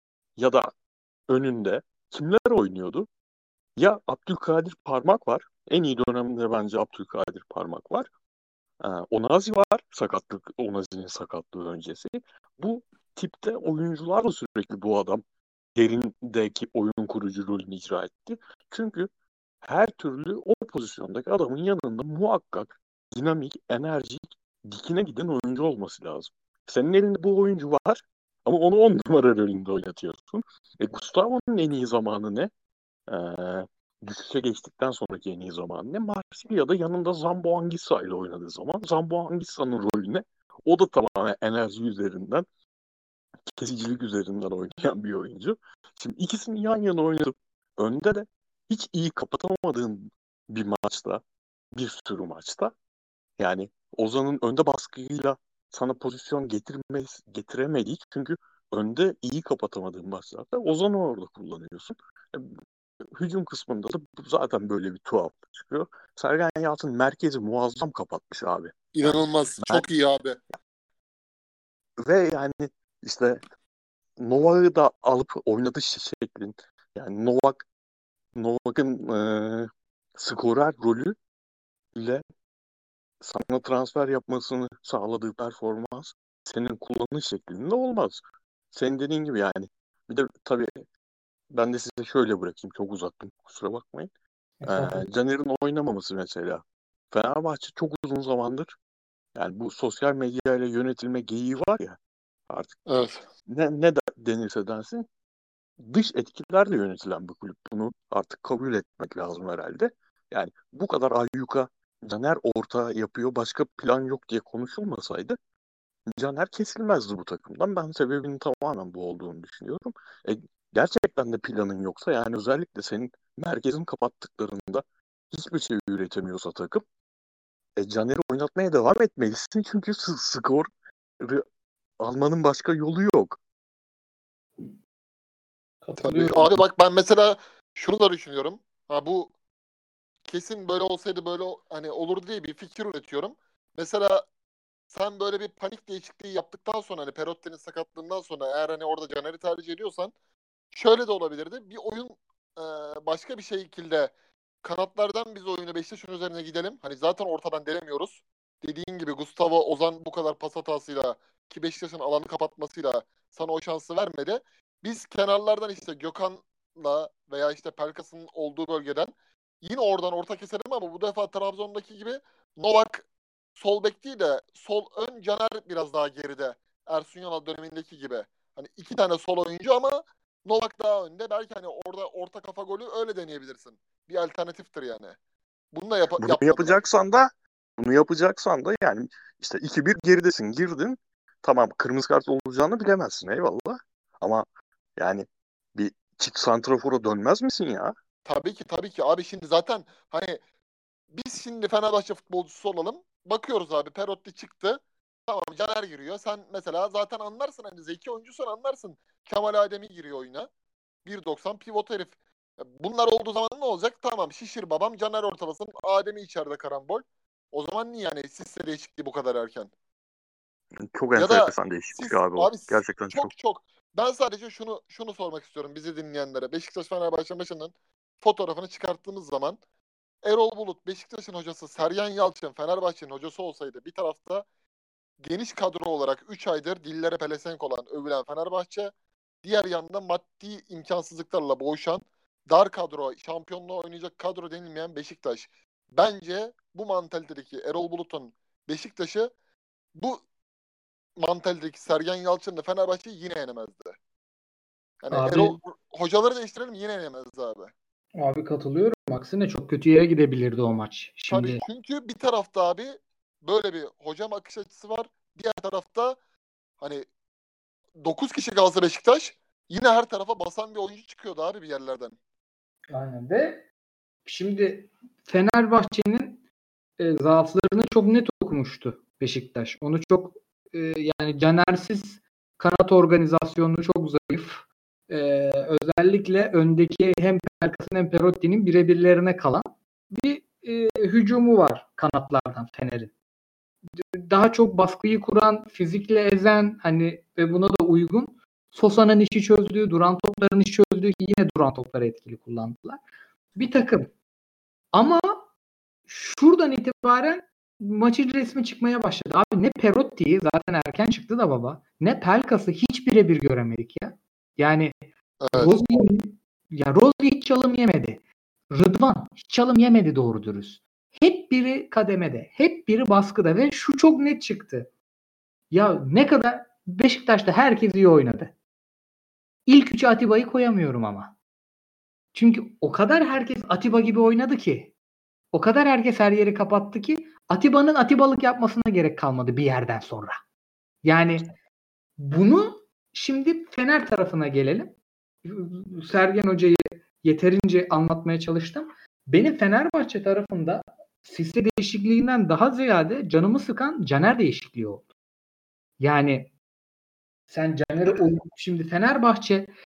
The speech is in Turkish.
ya da önünde kimler oynuyordu? Ya Abdülkadir Parmak var. En iyi dönemde bence Abdülkadir Parmak var. Ee, Onazi var. Sakatlık, Onazi'nin sakatlığı öncesi. Bu tipte oyuncularla sürekli bu adam derindeki oyun kurucu rolünü icra etti. Çünkü her türlü o pozisyondaki adamın yanında muhakkak dinamik, enerjik, dikine giden oyuncu olması lazım. Senin elinde bu oyuncu var ama onu on numara rolünde oynatıyorsun. E, Gustavo'nun en iyi zamanı ne? Ee, düşüşe geçtikten sonraki en iyi zamanı ne? Marsilya'da yanında Zambo Anguissa ile oynadığı zaman Zambo Anguissa'nın rolü ne? O da tamamen enerji üzerinden, kesicilik üzerinden oynayan bir oyuncu. Şimdi ikisini yan yana oynatıp önde de hiç iyi kapatamadığın bir maçta, bir sürü maçta yani Ozan'ın önde baskıyla sana pozisyon getirmez, getiremediği çünkü önde iyi kapatamadığın maçlarda Ozan'ı orada kullanıyorsun. E, hücum kısmında da zaten böyle bir tuhaflık çıkıyor. Sergen Yalçın merkezi muazzam kapatmış abi. İnanılmaz. Ben- Çok iyi abi. Ve yani işte Novak'ı da alıp oynatış şeklin yani Novak Novak'ın e, skorer rolü ile sana transfer yapmasını sağladığı performans senin kullanış şeklinde olmaz. Senin dediğin gibi yani. Bir de tabii ben de size şöyle bırakayım. Çok uzattım. Kusura bakmayın. Ee, Caner'in oynamaması mesela. Fenerbahçe çok uzun zamandır yani bu sosyal medyayla yönetilme geyiği var ya artık Evet. ne, ne de denirse densin dış etkilerle yönetilen bir kulüp. Bunu artık kabul etmek lazım herhalde. Yani bu kadar ayyuka Caner orta yapıyor başka plan yok diye konuşulmasaydı Caner kesilmezdi bu takımdan. Ben sebebinin tamamen bu olduğunu düşünüyorum. E, gerçekten de planın yoksa yani özellikle senin merkezin kapattıklarında hiçbir şey üretemiyorsa takım e, Caner'i oynatmaya devam etmelisin çünkü s- skor almanın başka yolu yok. Tabii. Abi bak ben mesela şunu da düşünüyorum. Ha bu kesin böyle olsaydı böyle hani olurdu diye bir fikir üretiyorum. Mesela sen böyle bir panik değişikliği yaptıktan sonra hani Perotti'nin sakatlığından sonra eğer hani orada Caner'i tercih ediyorsan şöyle de olabilirdi. Bir oyun e, başka bir şekilde kanatlardan biz oyunu Beşiktaş'ın üzerine gidelim. Hani zaten ortadan delemiyoruz. Dediğin gibi Gustavo Ozan bu kadar pas hatasıyla ki Beşiktaş'ın alanı kapatmasıyla sana o şansı vermedi. Biz kenarlardan işte Gökhan'la veya işte Pelkas'ın olduğu bölgeden yine oradan orta keselim ama bu defa Trabzon'daki gibi Novak sol bek değil de sol ön Caner biraz daha geride. Ersun Yanal dönemindeki gibi. Hani iki tane sol oyuncu ama Novak daha önde. Belki hani orada orta kafa golü öyle deneyebilirsin. Bir alternatiftir yani. Bunu da yap Bunu yapacaksan da bunu yapacaksan da yani işte 2-1 geridesin girdin tamam kırmızı kart olacağını bilemezsin eyvallah. Ama yani bir çift santrafora dönmez misin ya? Tabii ki tabii ki abi şimdi zaten hani biz şimdi Fenerbahçe futbolcusu olalım. Bakıyoruz abi Perotti çıktı. Tamam Caner giriyor. Sen mesela zaten anlarsın hani zeki oyuncusun anlarsın. Kemal Ademi giriyor oyuna. 1.90 pivot herif. Bunlar olduğu zaman ne olacak? Tamam şişir babam Caner ortalasın. Ademi içeride karambol. O zaman niye yani Sisse değişikliği bu kadar erken? Çok Ya enteresan değişiklik siz- abi abi Gerçekten çok. Çok çok. Ben sadece şunu şunu sormak istiyorum bizi dinleyenlere. Beşiktaş Fenerbahçe maçının fotoğrafını çıkarttığımız zaman Erol Bulut Beşiktaş'ın hocası Sergen Yalçın Fenerbahçe'nin hocası olsaydı bir tarafta geniş kadro olarak 3 aydır dillere pelesenk olan övülen Fenerbahçe diğer yanda maddi imkansızlıklarla boğuşan dar kadro, şampiyonluğa oynayacak kadro denilmeyen Beşiktaş. Bence bu mantalitedeki Erol Bulut'un Beşiktaş'ı bu mantalitedeki Sergen Yalçın'la Fenerbahçe'yi yine yenemezdi. Yani Abi- Erol hocaları değiştirelim yine yenemezdi abi. Abi katılıyorum. Aksine çok kötü yere gidebilirdi o maç. Şimdi Tabii çünkü bir tarafta abi böyle bir hocam akış açısı var. Diğer tarafta hani 9 kişi kalsa Beşiktaş yine her tarafa basan bir oyuncu çıkıyordu abi bir yerlerden. Aynen ve şimdi Fenerbahçe'nin e, zaaflarını çok net okumuştu Beşiktaş. Onu çok e, yani Caner'siz kanat organizasyonu çok zayıf. E, özellikle öndeki hem Pelkas'ın hem Perotti'nin birebirlerine kalan bir e, hücumu var kanatlardan Fener'in. Daha çok baskıyı kuran, fizikle ezen hani ve buna da uygun Sosa'nın işi çözdüğü, duran topların işi çözdüğü yine duran topları etkili kullandılar. Bir takım. Ama şuradan itibaren maçın resmi çıkmaya başladı. Abi ne Perotti'yi zaten erken çıktı da baba. Ne Pelkas'ı hiç birebir göremedik ya. Yani Evet. Rozier, ya Rozier hiç çalım yemedi. Rıdvan hiç çalım yemedi doğru dürüst. Hep biri kademede. Hep biri baskıda ve şu çok net çıktı. Ya ne kadar Beşiktaş'ta herkes iyi oynadı. İlk üçü Atiba'yı koyamıyorum ama. Çünkü o kadar herkes Atiba gibi oynadı ki. O kadar herkes her yeri kapattı ki Atiba'nın Atibalık yapmasına gerek kalmadı bir yerden sonra. Yani bunu şimdi Fener tarafına gelelim. Sergen Hoca'yı yeterince anlatmaya çalıştım. Benim Fenerbahçe tarafında Sisse değişikliğinden daha ziyade canımı sıkan Caner değişikliği oldu. Yani sen Caner'i şimdi Fenerbahçe